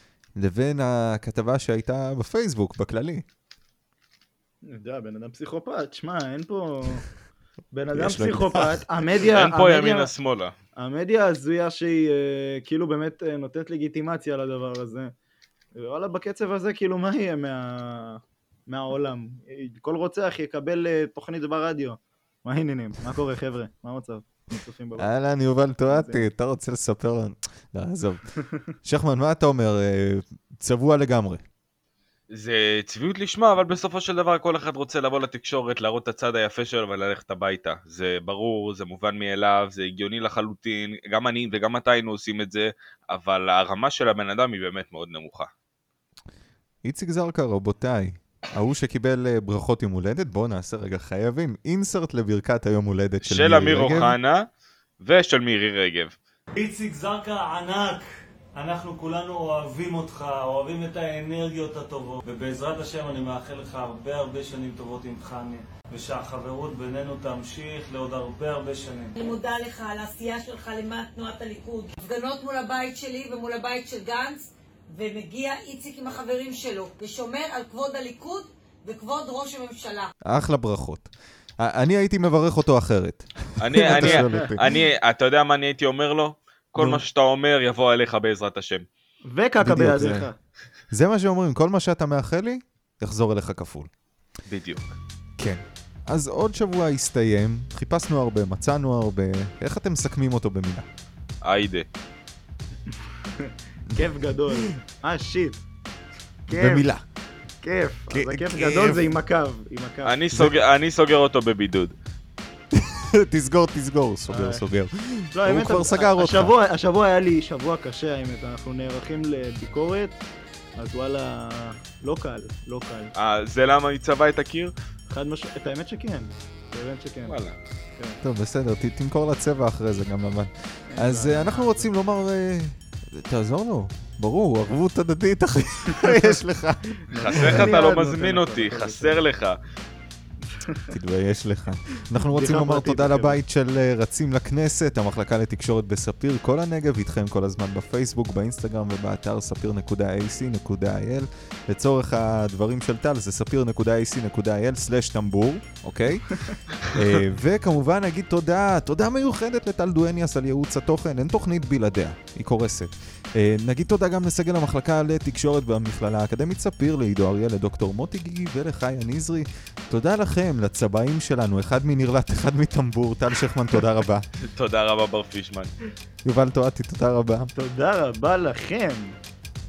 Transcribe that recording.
לבין הכתבה שהייתה בפייסבוק, בכללי? אני יודע, בן אדם פסיכופת, שמע, אין פה... בן אדם יש לו פסיכופת, המדיה, אין פה המדיה- ימינה שמאלה. המדיה הזויה שהיא אה, כאילו באמת אה, נותנת לגיטימציה לדבר הזה. וואלה, בקצב הזה, כאילו, מה יהיה מה... מהעולם? כל רוצח יקבל אה, תוכנית ברדיו. מה העניינים? מה קורה, חבר'ה? מה המצב? אתם צופים בבית. אהלן, יובל טואטי, אתה רוצה לספר לנו? לא, עזוב. שחמן, מה אתה אומר? אה, צבוע לגמרי. זה צביעות לשמה, אבל בסופו של דבר כל אחד רוצה לבוא לתקשורת, להראות את הצד היפה שלו וללכת הביתה. זה ברור, זה מובן מאליו, זה הגיוני לחלוטין, גם אני וגם אתה היינו עושים את זה, אבל הרמה של הבן אדם היא באמת מאוד נמוכה. איציק זרקא, רבותיי, ההוא שקיבל אה, ברכות יום הולדת, בואו נעשה רגע חייבים אינסרט לברכת היום הולדת של, של מירי אמיר רגב. אוחנה ושל מירי רגב. איציק זרקא ענק, אנחנו כולנו אוהבים אותך, אוהבים את האנרגיות הטובות, ובעזרת השם אני מאחל לך הרבה הרבה שנים טובות עם חני, ושהחברות בינינו תמשיך לעוד הרבה הרבה שנים. אני מודה לך על העשייה שלך למען תנועת הליכוד. הפגנות מול הבית שלי ומול הבית של גנץ, ומגיע איציק עם החברים שלו, ושומר על כבוד הליכוד וכבוד ראש הממשלה. אחלה ברכות. א- אני הייתי מברך אותו אחרת. אני, אתה אני, שואל אותי. אני, אתה יודע מה אני הייתי אומר לו? כל נו. מה שאתה אומר יבוא אליך בעזרת השם. וקקה בדיוק, זה- בידיך. זה מה שאומרים, כל מה שאתה מאחל לי, יחזור אליך כפול. בדיוק. כן. אז עוד שבוע הסתיים, חיפשנו הרבה, מצאנו הרבה, איך אתם מסכמים אותו במילה? היידה. כיף גדול. אה, שיט. כיף, במילה. כיף. כ- אז הכיף כיף. גדול זה עם הקו, עם הקו. אני סוגר- אני סוגר אותו בבידוד. תסגור, תסגור, סוגר, אה. סוגר. הוא לא, האמת, כבר הש- סגר אותך. השבוע, השבוע היה לי שבוע קשה, האמת, אנחנו נערכים לביקורת, אז וואלה, לא קל, לא קל. אה, זה למה היא צבעה את הקיר? חד משמעית, את האמת שכן. את האמת שכן. וואלה. טוב, בסדר, ת- תמכור לצבע אחרי זה גם לבן. אז אה, אנחנו רוצים לומר, אה, תעזור לו, ברור, ערבות הדדית, אחי, יש לך. חסר לך אני אתה עד לא נותן מזמין הכל, אותי, הכל חסר לך. תתבייש לך. אנחנו רוצים בדיחה לומר פרטית, תודה אוקיי. לבית של אה, רצים לכנסת, המחלקה לתקשורת בספיר, כל הנגב איתכם כל הזמן בפייסבוק, באינסטגרם ובאתר sapir.ac.il. לצורך הדברים של טל זה sapir.ac.il/טמבור, אוקיי? אה, וכמובן נגיד תודה, תודה מיוחדת לטל דואניאס על ייעוץ התוכן, אין תוכנית בלעדיה, היא קורסת. אה, נגיד תודה גם לסגל המחלקה לתקשורת במכללה האקדמית ספיר, לעידו אריה, לדוקטור מוטי גיגי ולחיה נזרי. תודה לכם, לצבעים שלנו, אחד מנרלט, אחד מטמבור, טל שכמן, תודה רבה. תודה רבה בר פישמן. יובל טואטי, תודה רבה. תודה רבה לכם.